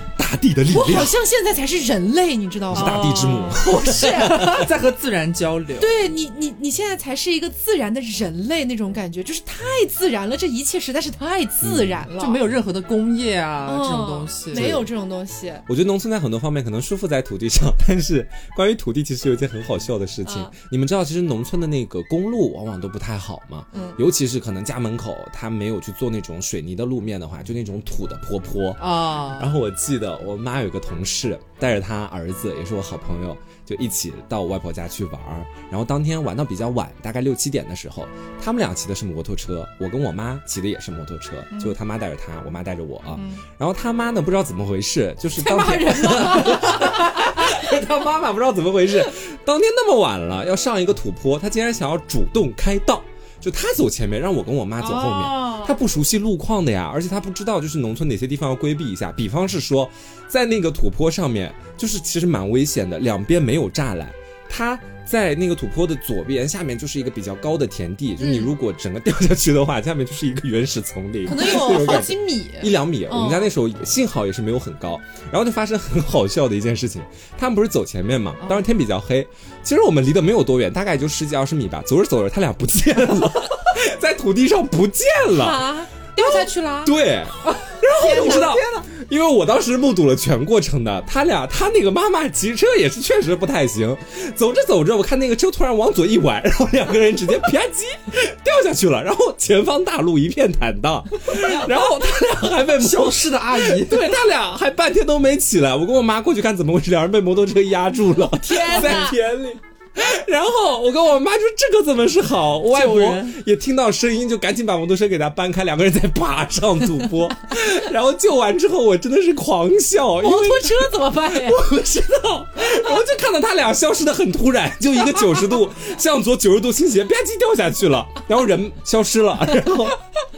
大地的力我好。像现在才是人类，你知道吗？是大地之母哦不是 在和自然交流。对你，你你现在才是一个自然的人类那种感觉，就是太自然了，这一切实在是太自然了，就没有任何的工业啊、嗯这种东西，没有这种东西。我觉得农村在很多方面可能舒服在土地上，但是关于土地，其实有一件很好笑的事情。嗯你们知道，其实农村的那个公路往往都不太好嘛，嗯尤其是可能家门口他没有去做那种水泥的路面的话，就那种土的坡坡。啊。然后我记得我妈有个同事带着她儿子，也是我好朋友，就一起到我外婆家去玩儿。然后当天玩到比较晚，大概六七点的时候，他们俩骑的是摩托车，我跟我妈骑的也是摩托车，嗯就他妈带着他，我妈带着我。然后他妈呢，不知道怎么回事，就是当天？他妈妈不知道怎么回事，当天那么晚了，要上一个土坡，他竟然想要主动开道，就他走前面，让我跟我妈走后面。哦他不熟悉路况的呀，而且他不知道就是农村哪些地方要规避一下。比方是说，在那个土坡上面，就是其实蛮危险的，两边没有栅栏。他在那个土坡的左边，下面就是一个比较高的田地，就是你嗯如果整个掉下去的话，下面就是一个原始丛林，可能那有 好几米。一两米。我们家嗯那时候幸好也是没有很高，然后就发生很好笑的一件事情。他们不是走前面嘛，当时天比较黑，其实我们离得没有多远，大概也就十几二十米吧。走着走着，他俩不见了，在土地上不见了。啊，掉下去了。对，然后我不知道，因为我当时目睹了全过程的，他俩他那个妈妈骑车也是确实不太行，走着走着，我看那个车突然往左一拐，然后两个人直接啪叽掉下去了，然后前方大路一片坦荡，然后他俩还被消失的阿姨，对他俩还半天都没起来，我跟我妈过去看怎么回事，两人被摩托车压住了，天在田里。然后我跟我妈说这个怎么是好，我外婆也听到声音，就赶紧把摩托车给他搬开，两个人在爬上土坡，然后救完之后我真的是狂笑，摩托车怎么办呀？我不知道，然后就看到他俩消失的很突然，就一个九十度向左九十度倾斜，吧唧掉下去了，然后人消失了，然后